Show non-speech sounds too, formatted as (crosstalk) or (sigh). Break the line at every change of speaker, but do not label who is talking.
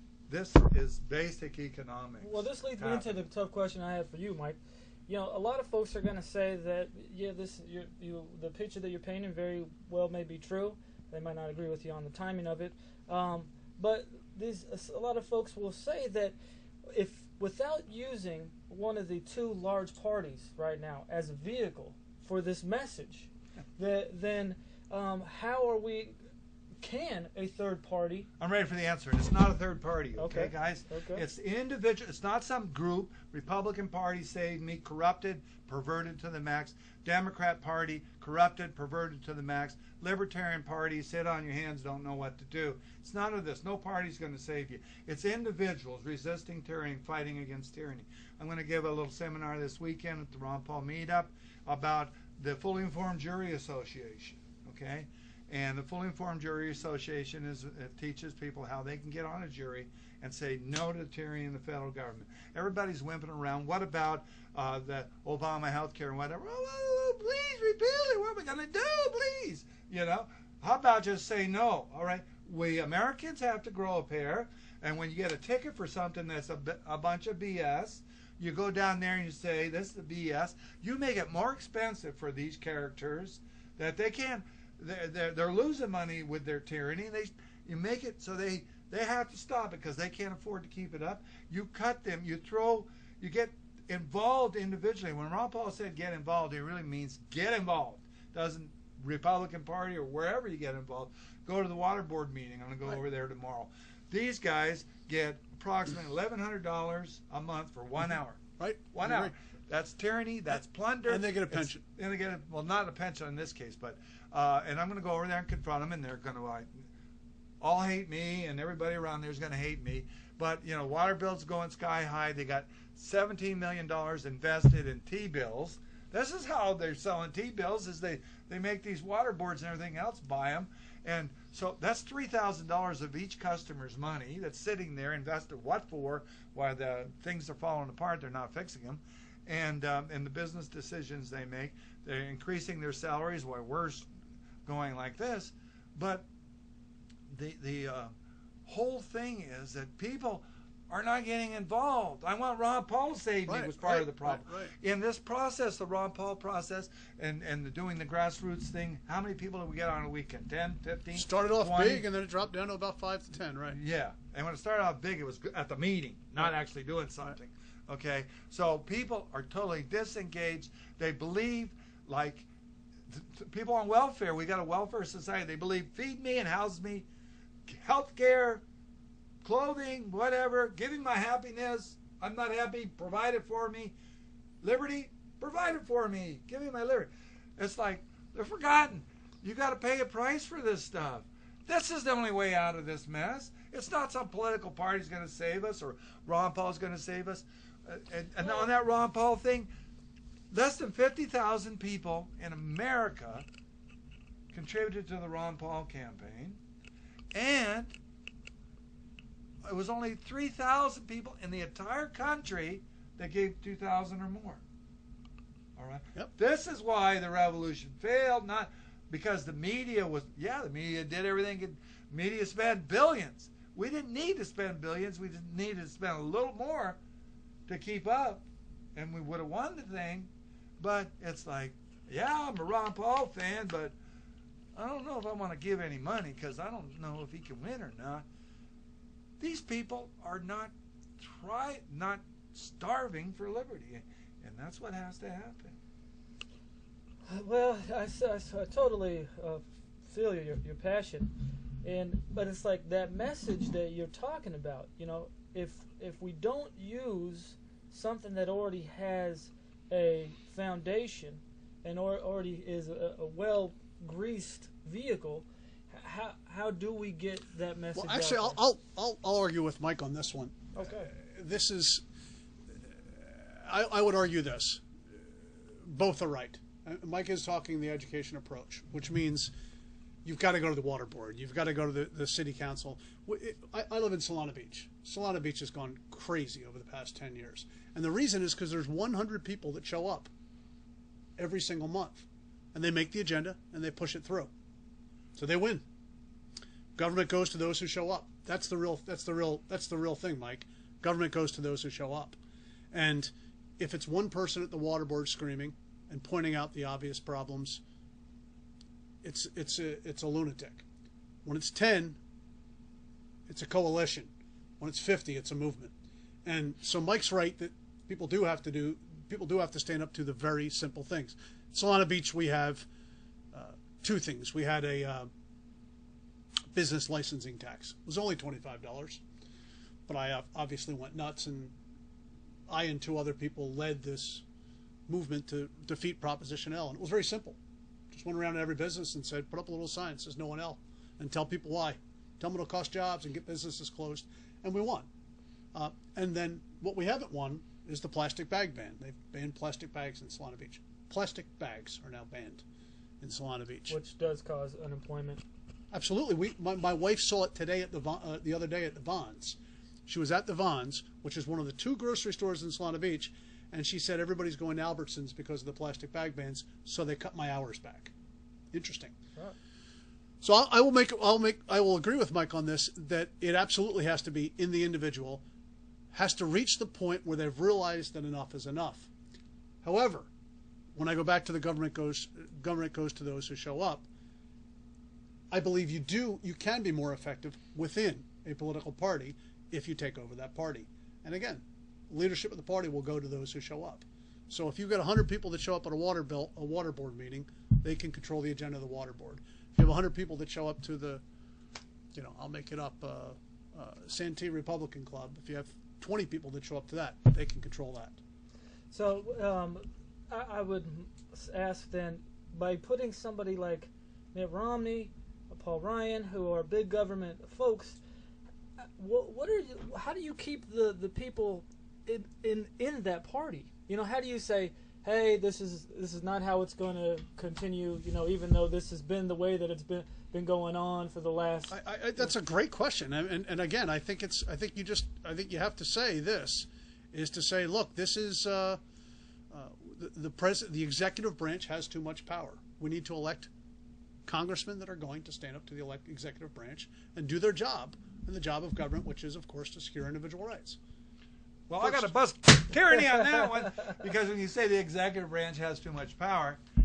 This is basic economics.
Well, this leads me into the tough question I have for you, Mike. You know, a lot of folks are going to say that yeah, this you you the picture that you're painting very well may be true. They might not agree with you on the timing of it, um, but these a lot of folks will say that if without using one of the two large parties right now as a vehicle for this message, that then um, how are we? Can a third party
I'm ready for the answer. It's not a third party, okay,
Okay.
guys?
Okay.
It's individual. It's not some group. Republican Party saved me, corrupted, perverted to the max. Democrat Party, corrupted, perverted to the max. Libertarian Party, sit on your hands, don't know what to do. It's none of this. No party's going to save you. It's individuals resisting tyranny, fighting against tyranny. I'm going to give a little seminar this weekend at the Ron Paul meetup about the Fully Informed Jury Association. Okay, and the Fully Informed Jury Association is it teaches people how they can get on a jury and say no to tyranny in the federal government. Everybody's wimping around. What about uh, the Obama health care and whatever? Oh, oh, oh, please repeal it. What are we going to do? Please. You know, how about just say no? All right. we Americans have to grow a pair, and when you get a ticket for something that's a bunch of BS, you go down there and you say this is the BS. You make it more expensive for these characters that they can't. They're, they're, they're losing money with their tyranny. They you make it so they they have to stop it because they can't afford to keep it up. You cut them. You throw. You get involved individually. When Ron Paul said get involved, he really means get involved. Doesn't Republican Party or wherever you get involved, go to the water board meeting. I'm going to go
Right.
over there tomorrow. These guys get approximately (clears throat) eleven hundred dollars a month for one mm-hmm. hour.
Right?
One
I
hour.
agree.
That's tyranny. That's plunder.
and they get a
It's-
pension.
And they get a, well, not a pension in this case, but uh, and I'm going to go over there and confront them, and they're going to like all hate me, and everybody around there is going to hate me. But you know, water bills going sky high. They got 17 million dollars invested in T bills. This is how they're selling T bills: is they they make these water boards and everything else buy them, and so that's three thousand dollars of each customer's money that's sitting there invested. What for? Why the things are falling apart? They're not fixing them, and um, and the business decisions they make. They're increasing their salaries while we're going like this, but the the uh, whole thing is that people are not getting involved. I want Ron Paul to save me was part
right,
of the problem.
right, right.
In this process, the Ron Paul process, and and the, doing the grassroots thing, how many people do we get on a weekend? 10, 15?
Started off
20?
big and then it dropped down to about five to ten, right?
Yeah, and when it started off big, it was at the meeting, not actually doing something. Okay, so people are totally disengaged. They believe like people on welfare. We got a welfare society. They believe feed me and house me, health care, clothing, whatever. Giving my happiness. I'm not happy. Provide it for me. Liberty. Provide it for me. Give me my liberty. It's like they're forgotten. You got to pay a price for this stuff. This is the only way out of this mess. It's not some political party's going to save us or Ron Paul's going to save us. Uh, and, and on that Ron Paul thing, less than 50,000 people in America contributed to the Ron Paul campaign. And it was only 3,000 people in the entire country that gave 2,000 or more. All right.
Yep.
This is why the revolution failed, not because the media was. Yeah, the media did everything. It, media spent billions. We didn't need to spend billions. We just needed to spend a little more to keep up, and we would have won the thing. But it's like, yeah, I'm a Ron Paul fan, but I don't know if I want to give any money because I don't know if he can win or not. These people are not try not starving for liberty, and that's what has to happen.
Well, I I totally uh, feel your your passion, and but it's like that message that you're talking about. You know, if if we don't use something that already has a foundation and or, already is a, a well greased vehicle, how how do we get that message?
Well, actually, I'll, I'll I'll I'll argue with Mike on this one.
okay.
This is, I, I would argue this. Both are right. Uh, Mike is talking the education approach, which means you've got to go to the water board. You've got to go to the, the city council. I, I live in Solana Beach. Solana Beach has gone crazy over the past 10 years. And the reason is because there's 100 people that show up every single month. And they make the agenda and they push it through. So they win. Government goes to those who show up. That's the real that's the real that's the real thing, Mike. Government goes to those who show up. And if it's one person at the water board screaming and pointing out the obvious problems, it's it's a it's a lunatic. When it's 10, it's a coalition. When it's 50, it's a movement. And so Mike's right that people do have to do people do have to stand up to the very simple things. Solana Beach, we have uh, two things. We had a uh, business licensing tax. It was only twenty-five dollars, but I obviously went nuts, and I and two other people led this movement to defeat Proposition L. And it was very simple. Just went around to every business and said, put up a little sign that says no one L, and tell people why. Tell them it'll cost jobs and get businesses closed, and we won. Uh, and then what we haven't won is the plastic bag ban. They've banned plastic bags in Solana Beach. Plastic bags are now banned in Solana Beach.
Which does cause unemployment.
Absolutely. We, my, my wife saw it today at the uh, the other day at the Vons. She was at the Vons, which is one of the two grocery stores in Solana Beach, and she said everybody's going to Albertsons because of the plastic bag bans, so they cut my hours back. Interesting.
Right.
So I, I will make I'll make I will agree with Mike on this that it absolutely has to be in the individual, has to reach the point where they've realized that enough is enough. However, when I go back to the government goes government goes to those who show up, I believe you do you can be more effective within a political party if you take over that party. And again, leadership of the party will go to those who show up. So if you've got 100 people that show up at a water bill, a water board meeting, they can control the agenda of the water board. If you have 100 people that show up to the, you know, I'll make it up, uh, uh, Santee Republican Club, if you have 20 people that show up to that, they can control that.
So um, I, I would ask then, by putting somebody like Mitt Romney, Paul Ryan, who are big government folks, uh, what, what are you, how do you keep the, the people in, in in that party? You know, how do you say, hey, this is this is not how it's going to continue? You know, even though this has been the way that it's been been going on for the last.
I, I, that's a great question, and, and, and again, I think it's. I think you just. I think you have to say this, is to say, look, this is uh, uh, the, the president. The executive branch has too much power. We need to elect congressmen that are going to stand up to the elect executive branch and do their job, and the job of government, which is, of course, to secure individual rights.
Well, I got to bust (laughs) tyranny on that one because when you say the executive branch has too much power,